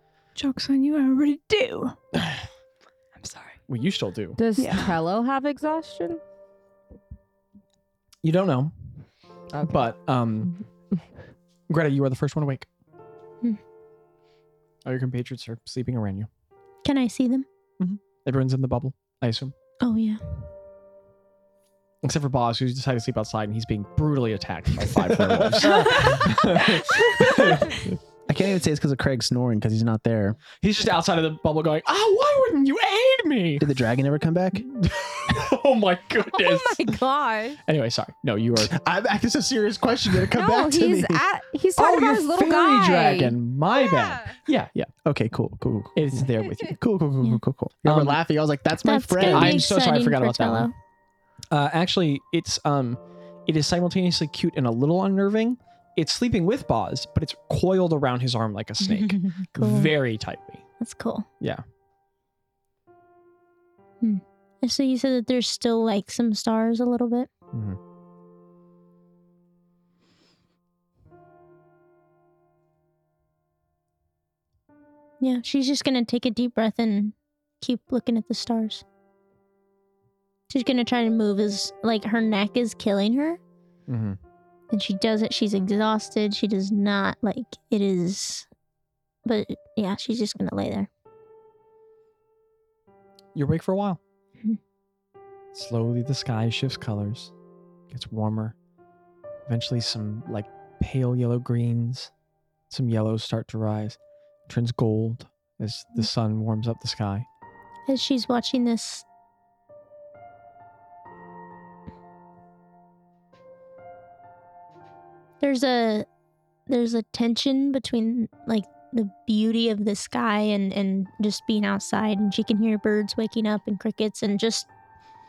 Jokes on you, I already do. I'm sorry. Well, you still do. Does Yeah. Tello have exhaustion? You don't know, Okay. but um, Greta, you are the first one awake. Hmm. All your compatriots are sleeping around you. Can I see them? Everyone's in the bubble, I assume, Oh yeah. except for Boz, who's decided to sleep outside and he's being brutally attacked by five werewolves. I can't even say it's because of Craig snoring because he's not there. he's just outside of the bubble, going, "Ah, why wouldn't you aid me?" Did the dragon ever come back? oh my goodness. oh my god! Anyway, sorry. No, you are. I'm asking a serious question. Did it come no, back to he's me? at. He's talking about his fairy little guy. dragon. My bad. Yeah, yeah. okay, cool, cool, cool, It's there with you. cool, cool, cool, Yeah. cool, cool, cool. You were Um, laughing. I was like, "That's, my That's friend." gonna be I'm so sorry, I exciting forgot for about that one. Tello. Uh, actually, it's um, it is simultaneously cute and a little unnerving. It's sleeping with Boz, but it's coiled around his arm like a snake, cool. very tightly. That's cool. Yeah. Hmm. And So you said that there's still like some stars a little bit. Yeah, she's just gonna take a deep breath and keep looking at the stars. She's gonna try to move as like her neck is killing her, And she does it. She's exhausted. She does not like it is, but yeah, she's just gonna lay there. You're awake for a while. Mhm. Slowly, the sky shifts colors, gets warmer. Eventually, some like pale yellow greens, some yellows start to rise, turns gold as the sun warms up the sky. As she's watching this, there's a there's a tension between like the beauty of the sky and and just being outside, and she can hear birds waking up and crickets, and just